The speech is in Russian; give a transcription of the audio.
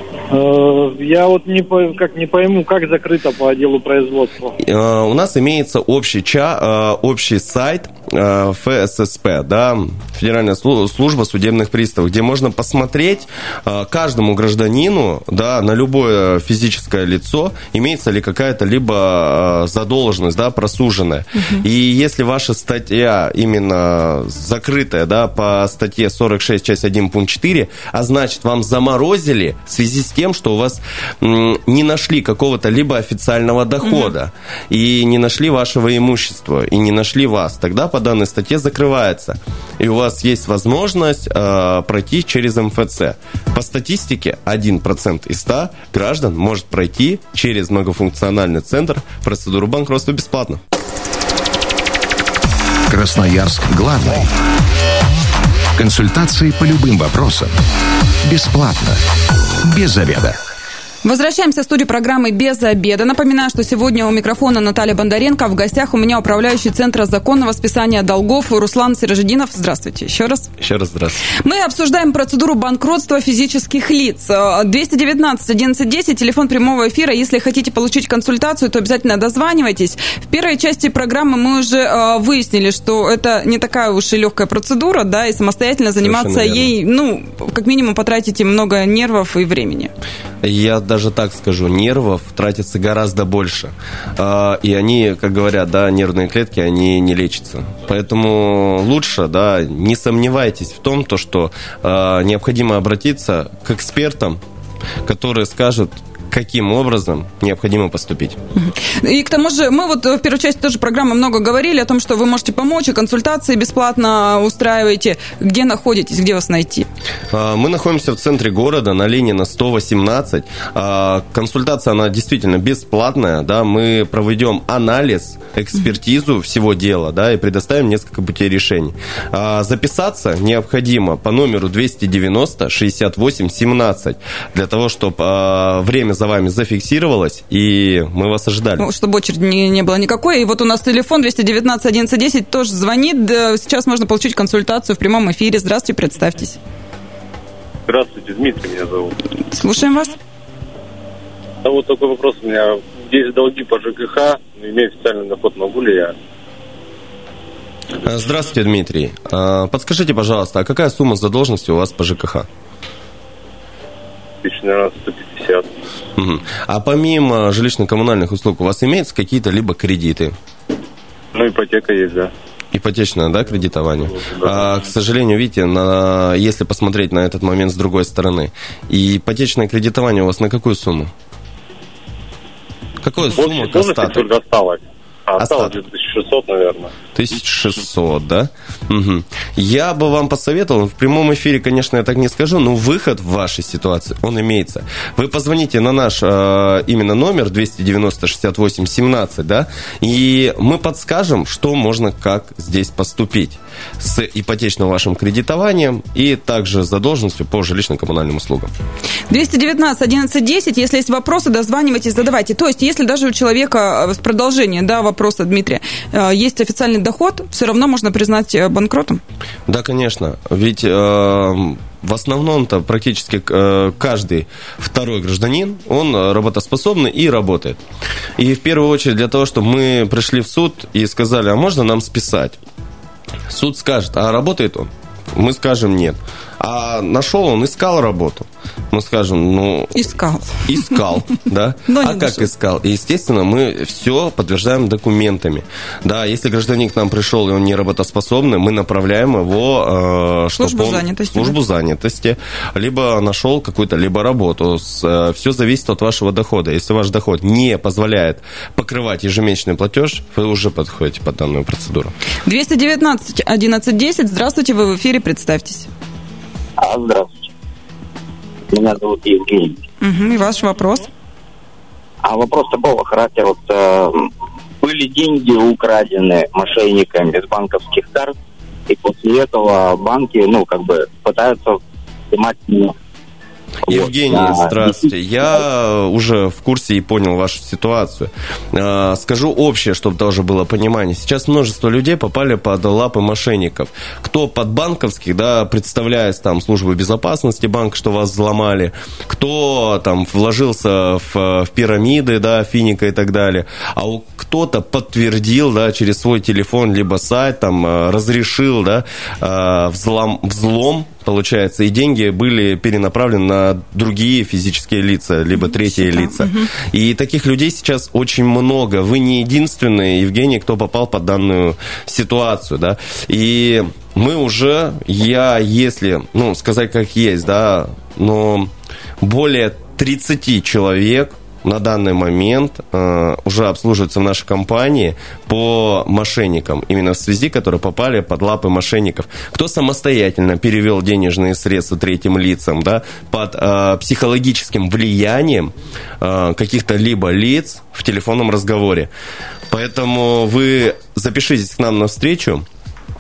Э, Я вот не, как, не пойму, как закрыто по отделу производства. Э, У нас имеется общий, ча, э, общий сайт ФССП, да, Федеральная слу- служба судебных приставов, где можно посмотреть каждому гражданину, да, на любое физическое лицо, имеется ли какая-то либо задолженность, да, просуженная. И если ваша статья именно закрытая, да, по статье 46, часть 1, пункт 4, а значит, вам заморозили в связи с тем, что у вас не нашли какого-то либо официального дохода, и не нашли вашего имущества, и не нашли вас, тогда по данной статье закрывается. И у вас есть возможность э, пройти через МФЦ. По статистике, 1% из 100 граждан может пройти через многофункциональный центр процедуру банкротства бесплатно. Красноярск главный. Консультации по любым вопросам. Бесплатно. Без заведа. Возвращаемся в студию программы «Без обеда». Напоминаю, что сегодня у микрофона Наталья Бондаренко. В гостях у меня управляющий Центра законного списания долгов Руслан Сирожидинов. Здравствуйте еще раз. Еще раз здравствуйте. Мы обсуждаем процедуру банкротства физических лиц. 219 1110, телефон прямого эфира. Если хотите получить консультацию, то обязательно дозванивайтесь. В первой части программы мы уже э, выяснили, что это не такая уж и легкая процедура, да, и самостоятельно заниматься ей, ну, как минимум потратите много нервов и времени. Я даже так скажу, нервов тратится гораздо больше. А, И они, как говорят, да, нервные клетки, они не лечатся. Поэтому лучше, да, не сомневайтесь в том, то, что а, необходимо обратиться к экспертам, которые скажут, каким образом необходимо поступить. И к тому же мы вот в первой части тоже программы много говорили о том, что вы можете помочь, и консультации бесплатно устраиваете. Где находитесь, где вас найти? А, Мы находимся в центре города, на Ленина 118. А, Консультация, она действительно бесплатная. Да? Мы проведем анализ, экспертизу всего дела да, и предоставим несколько путей решений. А, Записаться необходимо по номеру 290 68 17 для того, чтобы время за вами зафиксировалось, и мы вас ожидали. Ну, чтобы очереди не, не было никакой. И вот у нас телефон 219 1110 тоже звонит. Да, Сейчас можно получить консультацию в прямом эфире. Здравствуйте, представьтесь. Здравствуйте, Дмитрий меня зовут. Слушаем вас. А вот такой вопрос у меня. Есть долги по ЖКХ, имею официальный доход, могу ли я? А, Здравствуйте, Дмитрий. А, Подскажите, пожалуйста, а какая сумма задолженности у вас по ЖКХ? Тысяч, наверное, 150. Мгм. А помимо жилищно-коммунальных услуг у вас имеются какие-то либо кредиты? Ну, ипотека есть, да. Ипотечное, да, кредитование? А, к сожалению, видите, на, если посмотреть на этот момент с другой стороны, и ипотечное кредитование у вас на какую сумму? Какую сумму остаток? осталось. А осталось Остаток. 1600, наверное. 1600, да? Мгм. Я бы вам посоветовал, в прямом эфире, конечно, я так не скажу, но выход в вашей ситуации, он имеется. Вы позвоните на наш э, именно номер 290 68 17, да, и мы подскажем, что можно как здесь поступить с ипотечным вашим кредитованием и также задолженностью по жилищно-коммунальным услугам. 219 1110. Если есть вопросы, дозванивайтесь, задавайте. То есть, если даже у человека э, продолжение да, вопроса Дмитрия э, есть официальный доход, все равно можно признать э, банкротом? Да, конечно. Ведь э, в основном-то практически э, каждый второй гражданин, он работоспособный и работает. И в первую очередь для того, чтобы мы пришли в суд и сказали, а можно нам списать? Суд скажет, а работает он? Мы скажем нет. А нашел он, искал работу. Мы скажем, ну, Искал. искал, да? Но а как искал? И, естественно, мы все подтверждаем документами. Да, если гражданин к нам пришел, и он не работоспособный, мы направляем его... э, Службу он- занятости, Службу занятости. Либо нашел какую-то, либо работу. все зависит от вашего дохода. Если ваш доход не позволяет покрывать ежемесячный платеж, вы уже подходите под данную процедуру. 219 1110. Здравствуйте, вы в эфире, представьтесь. А, здравствуйте. Меня зовут Евгений. Мгм, И ваш вопрос? А вопрос такого характера. Вот, э, были деньги украдены мошенниками с банковских карт, и после этого банки, ну, как бы, пытаются снимать. Евгений, Вот, здравствуйте. Я уже в курсе и понял вашу ситуацию. А, Скажу общее, чтобы тоже было понимание. Сейчас множество людей попали под лапы мошенников. Кто под банковских, да, представляясь там службы безопасности банка, что вас взломали, кто там вложился в, в пирамиды, да, финика и так далее, а у кто-то подтвердил, да, через свой телефон либо сайт, там, э, разрешил, да, э, взлом, взлом получается, и деньги были перенаправлены на другие физические лица, либо третьи Счета. лица. И таких людей сейчас очень много. Вы не единственный, Евгений, кто попал под данную ситуацию, да. И мы уже, я, если, ну, сказать как есть, да, но более 30 человек на данный момент э, уже обслуживаются в нашей компании по мошенникам, именно в связи, которые попали под лапы мошенников. Кто самостоятельно перевел денежные средства третьим лицам, да, под э, психологическим влиянием э, каких-то либо лиц в телефонном разговоре. Поэтому вы запишитесь к нам на встречу,